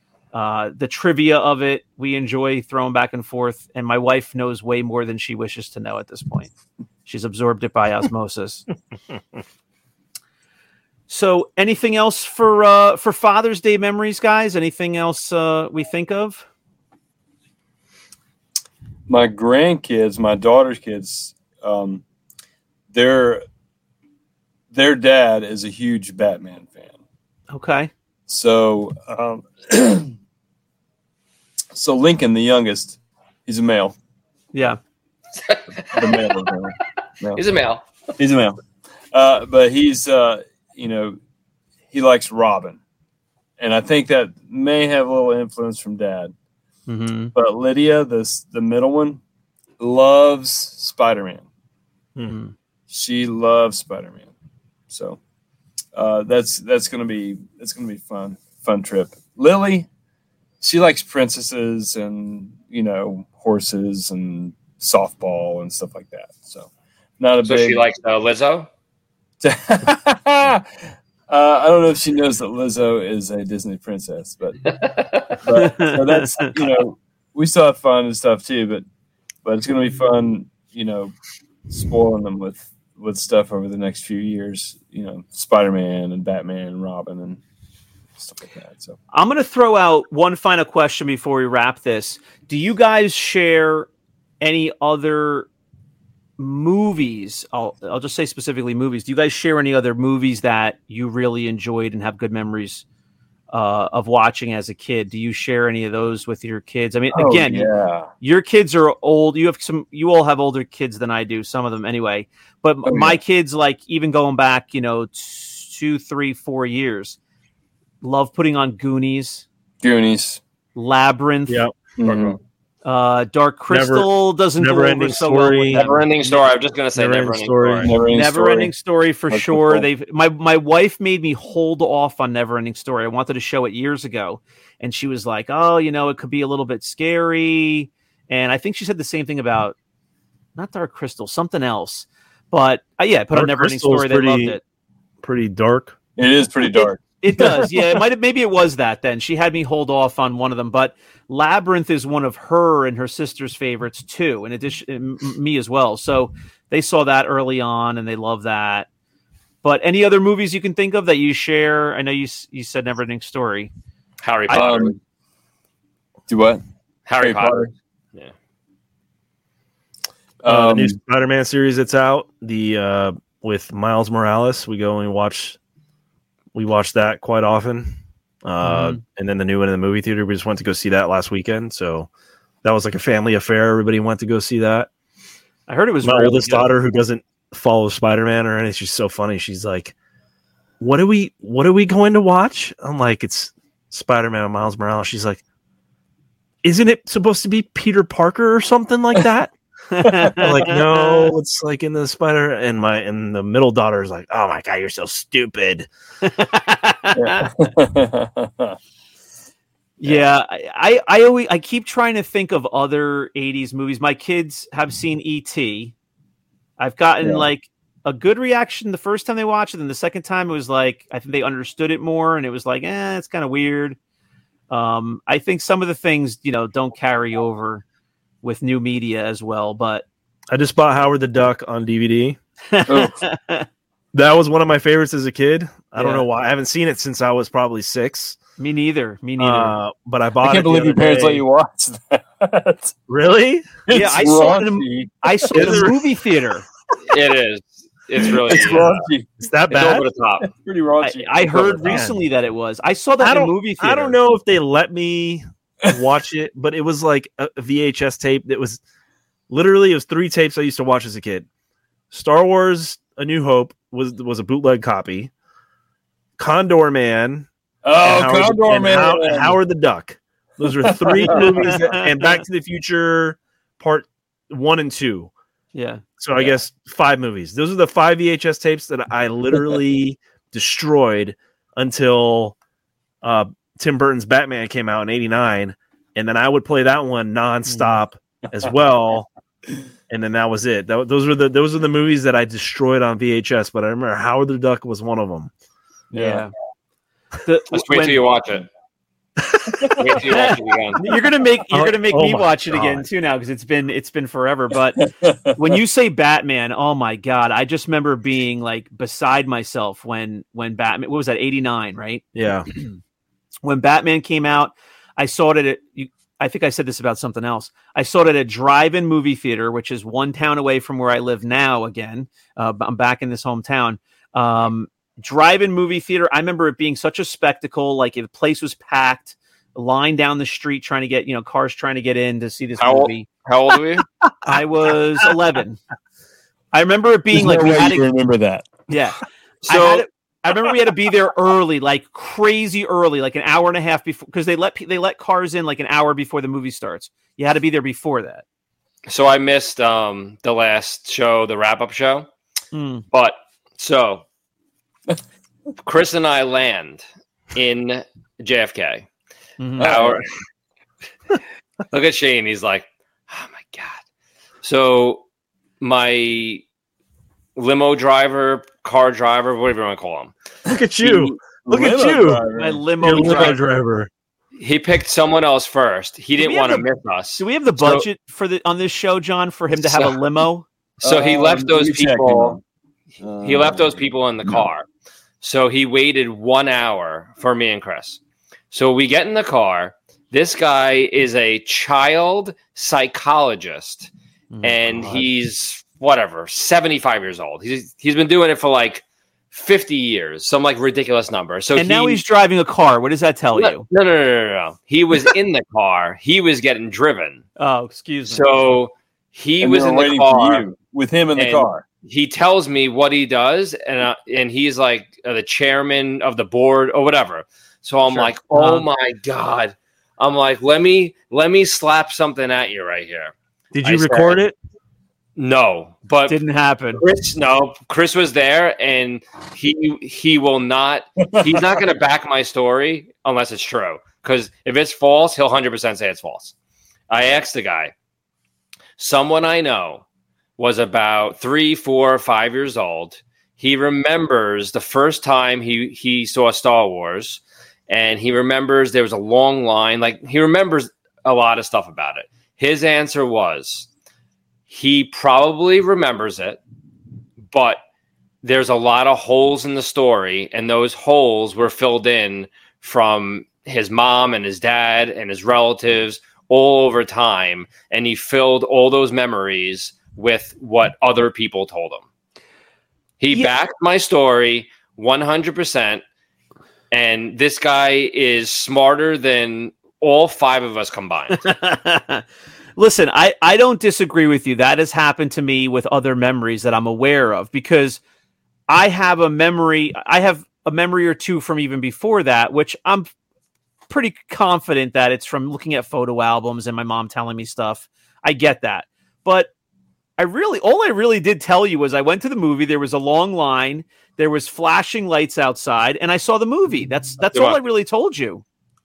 uh, the trivia of it we enjoy throwing back and forth and my wife knows way more than she wishes to know at this point. She's absorbed it by osmosis. So anything else for uh for father's day memories guys? Anything else uh we think of? My grandkids, my daughter's kids, um, their their dad is a huge Batman fan. okay. So, um, so Lincoln, the youngest, he's a male. yeah The male, is male. No. He's a male. he's a male. Uh, but he's, uh, you know, he likes Robin, and I think that may have a little influence from Dad. hmm But Lydia, this the middle one, loves Spider Man. hmm she loves Spider Man. So uh, that's that's gonna be that's gonna be fun fun trip. Lily, she likes princesses and you know horses and softball and stuff like that. So not a So big. she likes uh, Lizzo. uh, I don't know if she knows that Lizzo is a Disney princess, but but so that's you know we still have fun and stuff too, but but it's gonna be fun, you know, spoiling them with with stuff over the next few years, you know, Spider Man and Batman and Robin and stuff like that. So I'm going to throw out one final question before we wrap this. Do you guys share any other movies? I'll, I'll just say specifically movies. Do you guys share any other movies that you really enjoyed and have good memories uh, of watching as a kid? Do you share any of those with your kids? I mean, Oh, again, yeah, your kids are old. You have some. You all have older kids than I do. Some of them, anyway. But Oh, my yeah. kids, like even going back, you know, two, three, four years, love putting on Goonies, Goonies. Labyrinth, Yep. Mhm. uh, Dark Crystal doesn't go Never over Ending so Story. them. Never ending story. I'm just gonna say Never never, Ending ending Story. story. Never ending Never story. ending story for That's sure. cool. They've my my wife made me hold off on Never Ending Story. I wanted to show it years ago, and she was like, "Oh, you know, it could be a little bit scary." And I think she said the same thing about not Dark Crystal, something else. But uh, yeah, put on Dark Never Ending Crystal is Story. They loved it. Pretty dark. It is pretty dark. It does, yeah. It might have, maybe it was that. Then she had me hold off on one of them, but Labyrinth is one of her and her sister's favorites too. In addition, m- me as well. So they saw that early on and they love that. But any other movies you can think of that you share? I know you you said Neverending Story. Harry Potter. Um, do what? Harry, Potter. Yeah. Uh, the new Um, Spider-Man series that's out, the uh, with Miles Morales. We go and watch. We watch that quite often, uh, Mhm. and then the new one in the movie theater. We just went to go see that last weekend, so that was like a family affair. Everybody went to go see that. I heard it was My really oldest good. daughter, who doesn't follow Spider-Man or anything, she's so funny. She's like, "What are we? What are we going to watch?" I'm like, "It's Spider-Man and Miles Morales." She's like, "Isn't it supposed to be Peter Parker or something like that?" Like, no, it's like in the spider. And my and the middle daughter is like, oh my god, you're so stupid. yeah. Yeah, I, I, I always I keep trying to think of other '80s movies. My kids have seen E.T. I've gotten Yeah. like a good reaction the first time they watched it, and the second time it was like I think they understood it more, and it was like, eh, it's kind of weird. Um, I think some of the things you know don't carry over with new media as well. But I just bought Howard the Duck on DVD. Oh, That was one of my favorites as a kid. I don't know why. I haven't seen it since I was probably six. me neither. Me neither. Uh, but I bought I can't the believe your parents day. let you watch that. Really? Yeah, I saw it in a- I saw it in is a movie theater. It is. It's really. It's raunchy. Is that It's bad? over the top. It's pretty I, raunchy. I heard recently that it was. I saw that I in a movie theater. I don't know if they let me watch it, but it was like a a VHS tape that was literally it was three tapes I used to watch as a kid. Star Wars: A New Hope was was a bootleg copy. Condorman, oh, and Howard, Condor and Man. How- and Howard the Duck. Those are three movies, that, and Back to the Future Part One and Two. Yeah. So I Yeah. guess five movies. Those are the five VHS tapes that I literally destroyed until uh, Tim Burton's Batman came out in '89, and then I would play that one nonstop mm. as well. And then that was it. That, those were the those are the movies that I destroyed on VHS. But I remember Howard the Duck was one of them. Yeah. The- Just wait when- till you watch it. wait till you watch it. you are gonna make you're Oh- gonna make oh me my watch it again too now because it's been it's been forever. But when you say Batman, oh my god, I just remember being like beside myself when when Batman. What was that? Eighty nine, right? Yeah, When Batman came out, I saw it at. You, I think I said this about something else. I saw it at a drive-in movie theater, which is one town away from where I live now. Again, uh, I'm back in this hometown. Um, drive-in movie theater. I remember it being such a spectacle. Like the place was packed, line down the street trying to get you know cars trying to get in to see this How old- movie. How old were you? I was 11. I remember it being There's like no we way had you to, remember that. yeah. I, So had to- I remember we had to be there early, like crazy early, like an hour and a half before, because they let they let cars in like an hour before the movie starts. You had to be there before that. so I missed um the last show, the wrap up show. Mm. But so Chris and I land in JFK. Mhm. Oh. Our, look at Shane. He's like, oh my God. So my limo driver, car driver, whatever you want to call him. look at you, Look at you. driver. My limo Your limo driver. driver. He picked someone else first. He Do didn't want to the- miss us. Do we have the So- budget for the on this show, John, for him to have So- a limo? So he Um, left those let me check, people. hang on. He left those people in the no. car. So he waited one hour for me and Chris. So we get in the car. This guy is a child psychologist Oh, and God. he's whatever, 75 years old. He's he's been doing it for like 50 years, some like ridiculous number. So and now he's driving a car. What does that tell no, you? no, no, no, no, no. He was in the car. He was getting driven. Oh, excuse me. So he And was in the waiting for car. you, with him in the car. he tells me what he does and uh, and he's like uh, the chairman of the board or whatever so i'm Sure. like oh Uh-huh. my god i'm like let me let me slap something at you right here Did I you said- record it? No but didn't happen. chris no chris was there and he he will not he's not going to back my story unless it's true because if it's false he'll 100% say it's false i asked the guy someone i know was about three, four, five years old. He remembers the first time he he saw Star Wars, and he remembers there was a long line. Like he remembers a lot of stuff about it. His answer was he probably remembers it, but there's a lot of holes in the story, and those holes were filled in from his mom and his dad and his relatives all over time, and he filled all those memories with what other people told him. He Yeah. backed my story 100%. And this guy is smarter than all five of us combined. Listen, I, I don't disagree with you. That has happened to me with other memories that I'm aware of because I have a memory. I have a memory or two from even before that, which I'm pretty confident that it's from looking at photo albums and my mom telling me stuff. I get that. But I really, all I really did tell you was I went to the movie. There was a long line. There was flashing lights outside, and I saw the movie. That's that's all. I really told you.